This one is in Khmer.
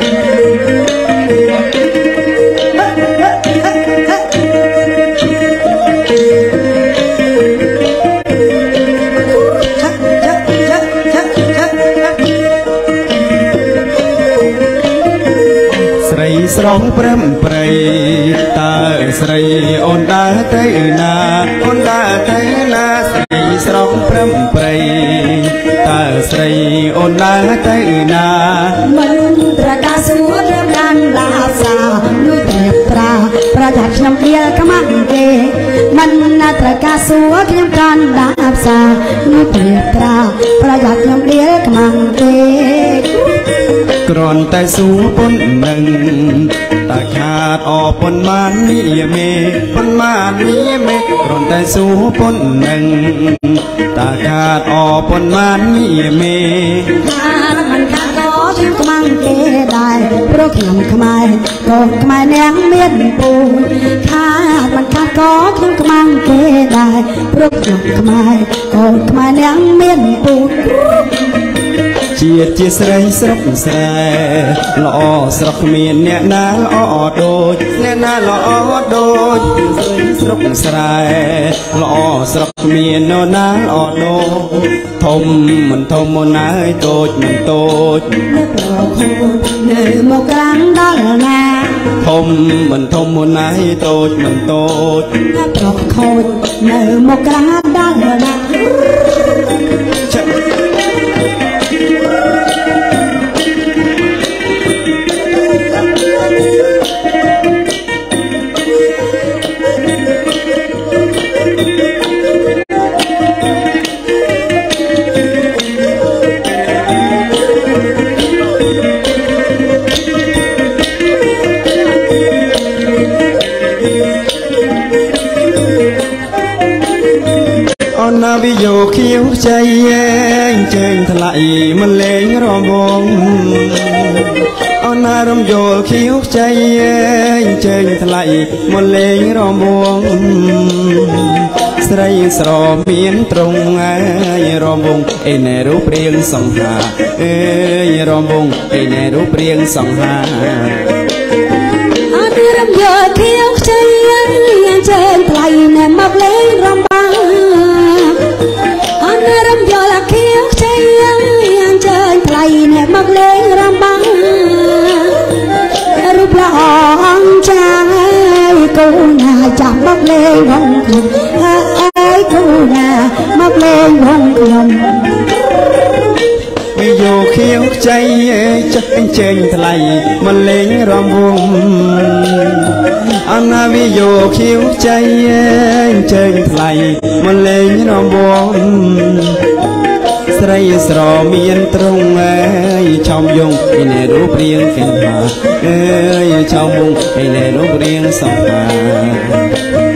ព្រឹមប្រៃតើស្រីអូនដើរទៅណាអូនដើរទៅណាស្រីស្រងព្រឹមប្រៃតើស្រីអូនដើរទៅណាមិនប្រកាសសួររំដានឡាសានោះត្រៀបត្រាប្រយ័ត្នខ្ញុំវាខ្មាស់គេមិនណាប្រកាសសួរខ្ញុំកាន់ដាបសានោះត្រៀបត្រាប្រយ័ត្នខ្ញុំវាខ្មាស់គេគ្រាន់តែសួរប៉ុណ្ណឹង តើខាតអប៉ុន្មាននេះមេប៉ុន្មាននេះមេគ្រាន់ន់តែសួរប៉ុននឹងតាខាតអប៉ុនបានញាមេខានមិនខាតក៏ខ្ញុំខ្មាំងគេដែរព្រោះខ្ញុំខ្មែរកូនខ្មែរនាងមានពូខាតមិនខាតក៏ខ្ញុំខ្មាំងគេដែរព្រោះខ្ញុំខ្មែរកូនខ្មែរនាងមានពូ ជាតិជាស្រីស្រុកស្រែល្អស្រុកគ្មានអ្នកណាល្អដូចអ្នកណាល្អដូចស្រីស្រុកស្រែល្អស្រុកគ្មាននរណាល្អដូចធំមិនធំមុនហើយតូចមិនតូចនៅប្រគូនៅមកក្រាំងដល់ណាធំមិនធំមុនហើយតូចមិនតូចនៅប្រខូចនៅមកក្រាំងដល់ណា ខៀវចៃអេងជើងថ្លៃមិនលេងរំវងអូនណារំយល់ខៀវចៃអេងជើងថ្លៃមិនលេងរំវងស្រីស្រមានត្រង់អើយរំវងអេណែរូបរាងសង្ហាអេយរំវងអេណែរូបរាងសង្ហាអត់រំយោខៀវខ្ចីយ៉ាងជើងថ្លៃណែមកលេងរំបាំង ជើងថ្លៃណែមកលេងរំបាំងរូបល្អអង្ចាងអើយកូនណាចាំមកលេងវងខ្ញុំអើយកូនណាមកលេងវងខ្ញុំវិយោខៀវខ្ចីចាស់ជើងថ្លៃមកលេងរំវងអណាវិយោខៀវខ្ចីជើងថ្លៃមកលេងរំវង ស្រីស្រមានត្រង់អើយឆោមយងឯណែរូបរាងកេងហាអើយឆោមវងឯណែរូបរាងសំហា